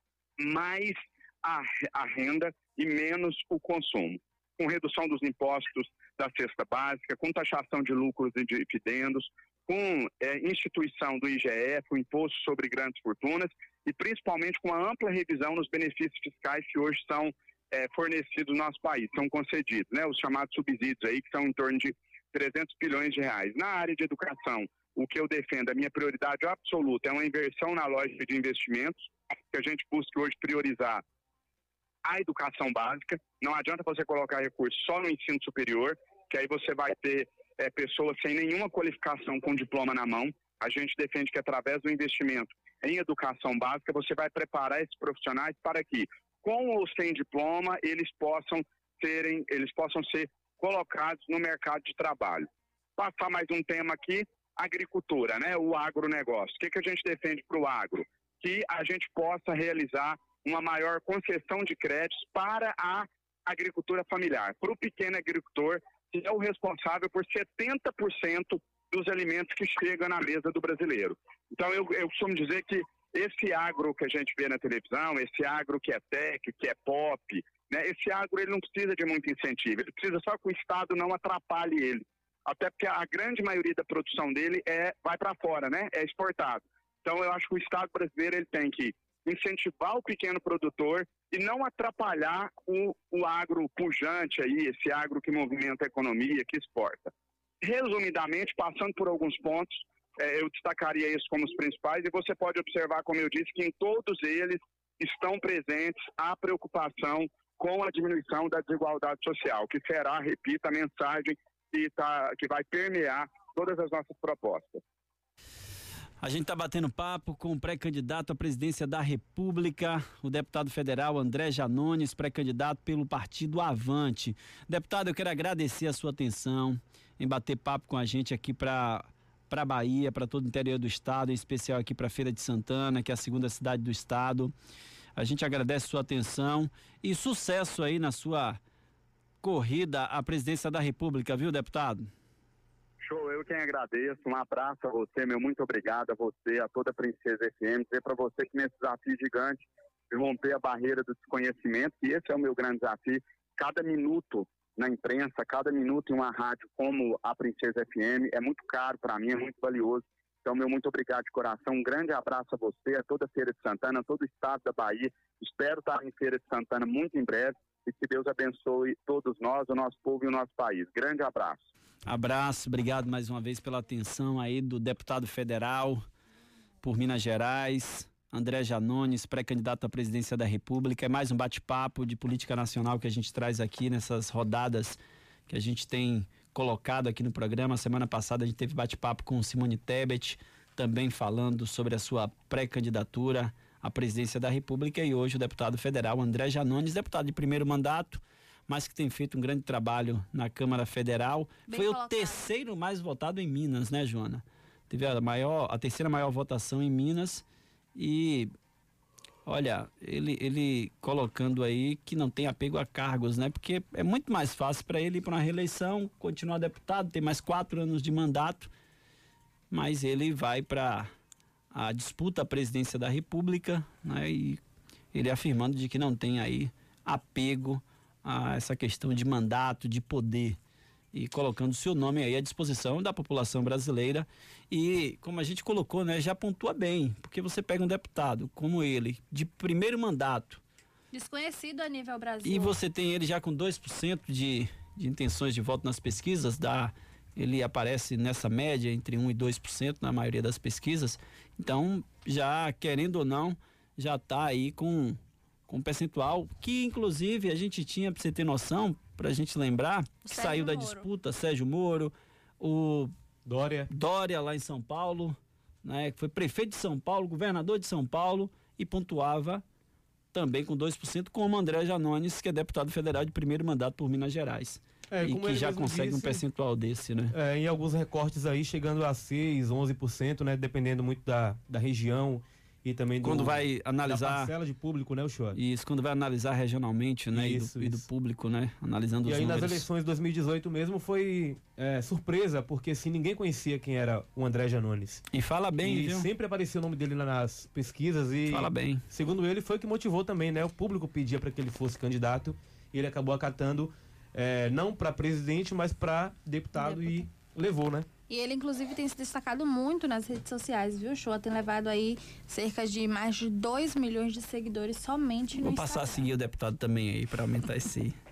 mais a, a renda e menos o consumo, com redução dos impostos da cesta básica, com taxação de lucros e dividendos, com é, instituição do IGF, o Imposto sobre Grandes Fortunas, e principalmente com a ampla revisão nos benefícios fiscais que hoje são é, fornecidos no nosso país, são concedidos, né, os chamados subsídios aí, que são em torno de 300 bilhões de reais. Na área de educação, o que eu defendo, a minha prioridade absoluta é uma inversão na lógica de investimentos, que a gente busque hoje priorizar a educação básica. Não adianta você colocar recursos só no ensino superior, que aí você vai ter é, pessoas sem nenhuma qualificação com diploma na mão. A gente defende que através do investimento em educação básica você vai preparar esses profissionais para que, com ou sem diploma, eles possam serem, eles possam ser colocados no mercado de trabalho. Passar mais um tema aqui, agricultura, né? O agronegócio. O que, que a gente defende para o agro? Que a gente possa realizar uma maior concessão de créditos para a agricultura familiar, para o pequeno agricultor, que é o responsável por 70% dos alimentos que chegam na mesa do brasileiro. Então, eu, eu costumo dizer que esse agro que a gente vê na televisão, esse agro que é tech, que é pop, né, esse agro ele não precisa de muito incentivo, ele precisa só que o Estado não atrapalhe ele. Até porque a grande maioria da produção dele é vai para fora, né? É exportado. Então eu acho que o Estado brasileiro ele tem que incentivar o pequeno produtor e não atrapalhar o, o agro pujante aí, esse agro que movimenta a economia, que exporta. Resumidamente, passando por alguns pontos, é, eu destacaria isso como os principais, e você pode observar, como eu disse, que em todos eles estão presentes a preocupação com a diminuição da desigualdade social, que será, repito, a mensagem que, tá, que vai permear todas as nossas propostas. A gente está batendo papo com o pré-candidato à presidência da República, o deputado federal André Janones, pré-candidato pelo partido Avante. Deputado, eu quero agradecer a sua atenção em bater papo com a gente aqui para para Bahia, para todo o interior do estado, em especial aqui para Feira de Santana, que é a segunda cidade do estado. A gente agradece a sua atenção e sucesso aí na sua corrida à presidência da República, viu, deputado? Eu quem agradeço. Um abraço a você, meu muito obrigado a você, a toda a Princesa FM. Dizer para você que nesse desafio gigante de romper a barreira do desconhecimento, e esse é o meu grande desafio. Cada minuto na imprensa, cada minuto em uma rádio como a Princesa FM é muito caro para mim, é muito valioso. Então, meu muito obrigado de coração. Um grande abraço a você, a toda a Feira de Santana, a todo o estado da Bahia. Espero estar em Feira de Santana muito em breve. e que Deus abençoe todos nós, o nosso povo e o nosso país. Grande abraço. Abraço, obrigado mais uma vez pela atenção aí do deputado federal por Minas Gerais, André Janones, pré-candidato à presidência da República. É mais um bate-papo de política nacional que a gente traz aqui nessas rodadas que a gente tem colocado aqui no programa. Semana passada a gente teve bate-papo com Simone Tebet, também falando sobre a sua pré-candidatura à presidência da República e hoje o deputado federal André Janones, deputado de primeiro mandato, mas que tem feito um grande trabalho na Câmara Federal. Bem Foi colocado. o terceiro mais votado em Minas, né, Joana? Teve a maior, a terceira maior votação em Minas e olha, ele, ele colocando aí que não tem apego a cargos, né? Porque é muito mais fácil para ele ir para uma reeleição, continuar deputado, ter mais quatro anos de mandato, mas ele vai para a disputa à presidência da República, né? E ele afirmando de que não tem aí apego a essa questão de mandato, de poder e colocando seu nome aí à disposição da população brasileira e como a gente colocou, né, já pontua bem, porque você pega um deputado como ele, de primeiro mandato, desconhecido a nível Brasil. E você tem ele já com 2% de, de intenções de voto nas pesquisas, dá ele aparece nessa média entre 1 e 2% na maioria das pesquisas. Então, já querendo ou não, já está aí com com um percentual que inclusive a gente tinha para você ter noção, para a gente lembrar, que saiu da disputa Sérgio Moro, o Dória. Dória lá em São Paulo, né, que foi prefeito de São Paulo, governador de São Paulo e pontuava também com 2%, como André Janones, que é deputado federal de primeiro mandato por Minas Gerais. É, e que já consegue disse, um percentual desse, né? É, em alguns recortes aí chegando a 6, 11%, né? Dependendo muito da, da região e também do, quando vai analisar da parcela de público, né, o senhor? Isso, quando vai analisar regionalmente, né, isso, e, do, e, do, público, né, analisando e os aí números. nas eleições de 2018 mesmo foi é, surpresa, porque assim ninguém conhecia quem era o André Janones. E fala bem, e viu? sempre aparecia o nome dele nas pesquisas e fala bem. Segundo ele, foi o que motivou também, né? O público pedia para que ele fosse candidato e ele acabou acatando é, não para presidente, mas para deputado, deputado e levou, né? E ele, inclusive, tem se destacado muito nas redes sociais, viu? O show tem levado aí cerca de mais de 2 milhões de seguidores somente no Vou passar Instagram. a seguir o deputado também aí para aumentar esse,